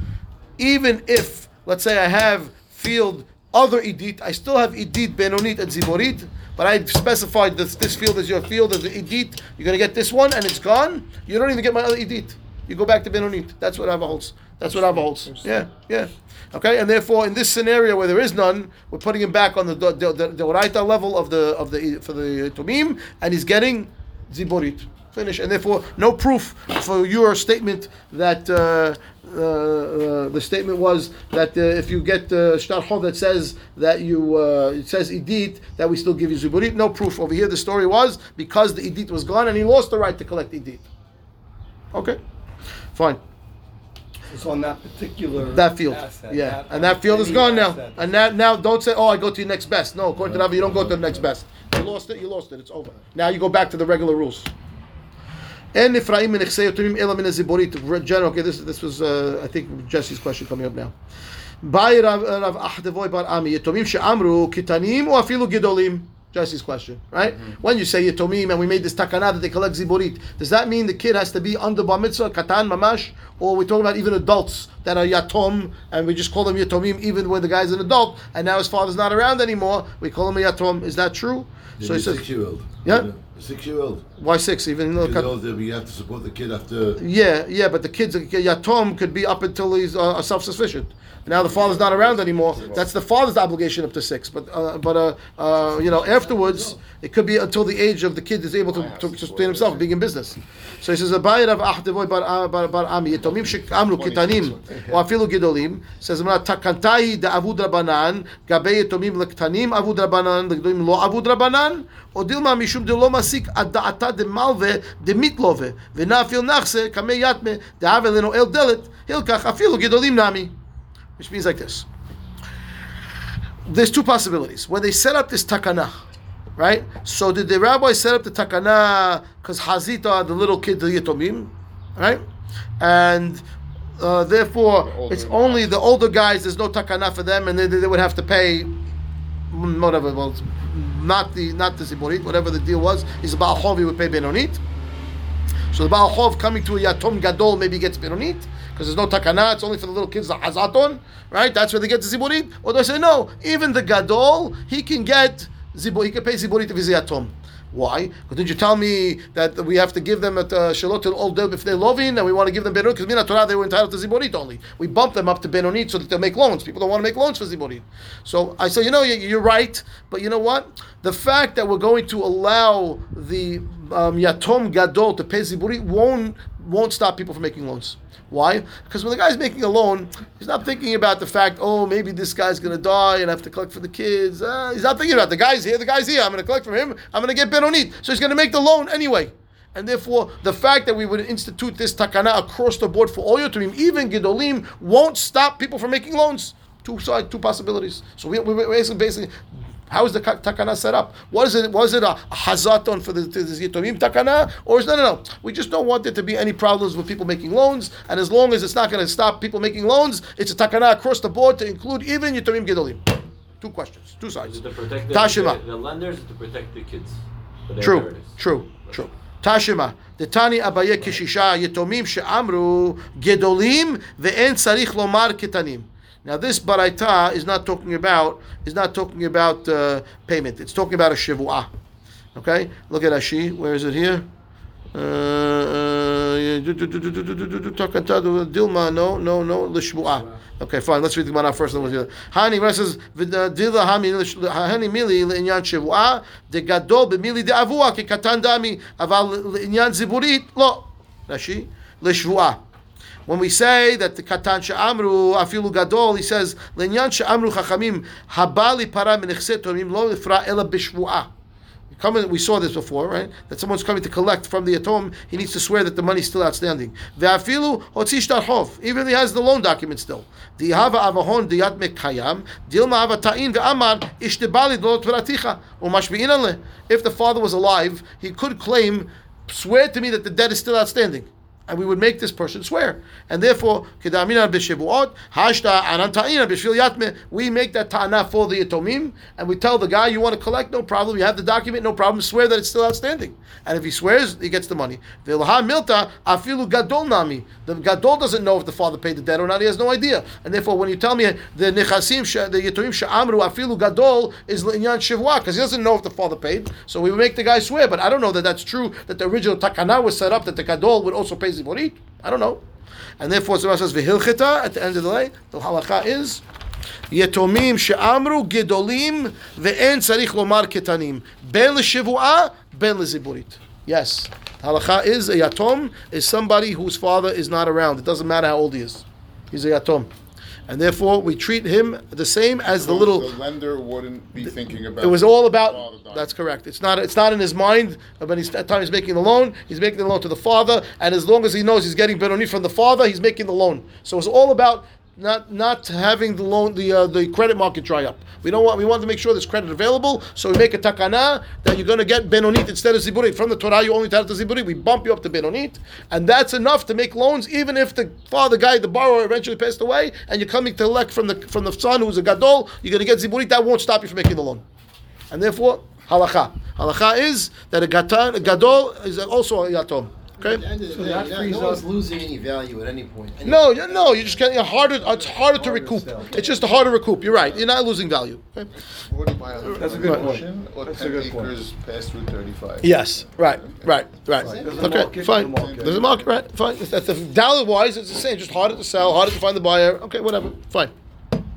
Even if, let's say I have field other edit, I still have edit, benonit, and ziborit, but I specified this this field is your field as the edit. You're gonna get this one, and it's gone. You don't even get my other edit. You go back to benonit. That's what Ava holds. That's what Ava holds. Yeah, yeah. Okay, and therefore, in this scenario where there is none, we're putting him back on the the, the, the, the level of the of the for the Tumim, and he's getting ziborit. Finish, and therefore, no proof for your statement that uh, uh, uh, the statement was that uh, if you get uh, shtar that says that you uh, it says edit that we still give you ziburit. No proof over here. The story was because the edit was gone and he lost the right to collect edit. Okay, fine. It's on that particular That field, asset, yeah, not and that field is gone now. asset. And that now don't say, oh, I go to your next best. No, according to Ravi, you don't go to the next best. You lost it. You lost it. It's over. Now you go back to the regular rules. And Ephraim min yotumim ela min ziborit. General, okay, this this was uh, I think Jesse's question coming up now. By Rav uh, Rav Bar Ami yotumim she'amru kitanim or afilu gidolim. Jesse's question, right? Mm-hmm. When you say Yitomim, and we made this takana that they collect ziborit, does that mean the kid has to be under bar mitzvah, katan, mamash, or we're talking about even adults that are yatom and we just call them Yitomim, even when the guy's an adult and now his father's not around anymore, we call him a yatom. Is that true? So he says, six year old. Yeah? Six year old. Why six? Even though older, you have to support the kid after. Yeah, yeah, but the kid's yatom could be up until he's uh, self-sufficient. Now the father's not around anymore. That's the father's obligation up to six. But uh, but uh, uh you know afterwards it could be until the age of the kid is able to, to sustain himself being in business. So he says a bayit of ahdevoy uh, bar bar ami yatomim shik shekamlu kitanim afilu gidolim says takantai de avud rabanan gabei yatomim lektanim avud rabanan legdolim lo avud rabanan odilma mishum de lo masik ad da'atan ad malve de mitlove v'nafil nachse kamei yatme de avelino el delet afilu gedolim nami, which means like this. There's two possibilities. When they set up this takana, right? So did the rabbi set up the takana because Hazita, the little kid, the yitomim, right? And uh, therefore, it's only guys. the older guys. There's no takana for them, and they, they would have to pay whatever. Well, not the not the Ziborit, whatever the deal was. He's a Baal Chov, he would pay Benonit. So the Baal Chov coming to a Yatom Gadol maybe gets Benonit, because there's no takana, it's only for the little kids, the Hazaton, right? That's where they get the Ziborit. Or they say, no, even the Gadol, he can get Ziborit, he can pay Ziborit if he's a Yatom. Why? Because did you tell me that we have to give them at uh, Shalot al Old if they're loving and we want to give them Benonit? Because Mina Torah they were entitled to Ziborit only. We bump them up to Benonit so that they'll make loans. People don't want to make loans for Ziborit. So I say, you know, you- you're right, but you know what? The fact that we're going to allow the um, Yatom Gadol to pay Ziborit won't won't stop people from making loans. Why? Because when the guy's making a loan, he's not thinking about the fact, oh, maybe this guy's going to die and I have to collect for the kids. Uh, he's not thinking about the guy's here, the guy's here. I'm going to collect from him. I'm going to get Benonit. So he's going to make the loan anyway. And therefore, the fact that we would institute this takana across the board for all Yotumim, even Gedolim, won't stop people from making loans. Two side, two possibilities. So we, we're basically, basically how is the takana set up? Was it was it a hazaton for the, the takana, or is no no no? We just don't want there to be any problems with people making loans, and as long as it's not going to stop people making loans, it's a takana across the board to include even yitomim gedolim. Two questions, two sides. The, Tashima. The, the lenders to protect the kids. True, true, true. Tashima. The tani abaye kishisha yitomim she'amru gedolim ve'en צריך lomar ketanim. Now, this baraita is not talking about is not talking about uh, payment. It's talking about a shivua. Okay, look at Rashi. Where is it here? Uh, uh, Dilma, no, no, no, lishbuah. Okay, fine. Let's read the Gemara first. Hani Rav says, "Dila hami hani mili leinyan shivua de gadol b'mili de avua ki katan dami aval leinyan ziburit lo." Rashi lishvuah. When we say that the katan she'amru afilu gadol, he says le'inyan she'amru chachamim habali para tomim lo lifra ela b'shvu'ah. Coming, we saw this before, right? That someone's coming to collect from the atom, he needs to swear that the money's still outstanding. Ve'afilu hotzish tarhov, even if he has the loan document still. Dihava avahon diyat mekayam, dilma hava ta'in ve'amar ishtebali lo tveraticha, umashbi'in le. If the father was alive, he could claim, swear to me that the debt is still outstanding. And we would make this person swear. And therefore, kedamina b'shevuot, hashta ananta'ina b'shvil yatme, we make that ta'ana for the yatomim, and we tell the guy, you want to collect, no problem, you have the document, no problem, swear that it's still outstanding. And if he swears, he gets the money. V'ilha milta, afilu gadol nami. The gadol doesn't know if the father paid the debt or not, he has no idea. And therefore, when you tell me the nechasim, the yatomim she'amru, afilu gadol, is l'inyan shivua, because he doesn't know if the father paid, so we would make the guy swear, but I don't know that that's true, that the original takana was set up, that the gadol would also pay I don't know. And therefore, the says v'hilchita at the end of the day. The halacha is יתומים שאמרו גדולים ואין צריך לומר ketanim ben לשבועה ben לזיבורית. Yes. Halacha is a yatom is somebody whose father is not around. It doesn't matter how old he is. He's a yatom. And therefore, we treat him the same as the little. The lender wouldn't be thinking about. It was all about. That's correct. It's not. It's not in his mind. Uh, but he's at he's making the loan. He's making the loan to the father, and as long as he knows he's getting benoni from the father, he's making the loan. So it's all about not not having the loan, the uh, the credit market dry up. We don't want. We want to make sure there's credit available. So we make a takana that you're going to get benonit instead of ziburit. From the Torah, you only have the ziburit. We bump you up to benonit, and that's enough to make loans, even if the father guy, the borrower, eventually passed away, and you're coming to elect from the from the son who's a gadol. You're going to get ziburit. That won't stop you from making the loan and therefore halacha. Halacha is that a gadol is also a yatom. At Okay. the end of the So day, that you're not- frees no one's up- losing any value at any point. Any- No, you- no, you're just getting a harder. Uh, it's harder to recoup. sell. It's just a harder recoup. You're right. You're not losing value. Okay. Forty by That's a good point. motion Or That's a ten good point. acres passed through thirty-five. Yes. Right. Right. Right. There's a Okay. market, Fine. there's a market. There's a market. Right. Fine. That's the dollar wise. It's the same. Just harder to sell. Harder to find the buyer. Okay. Whatever. Fine.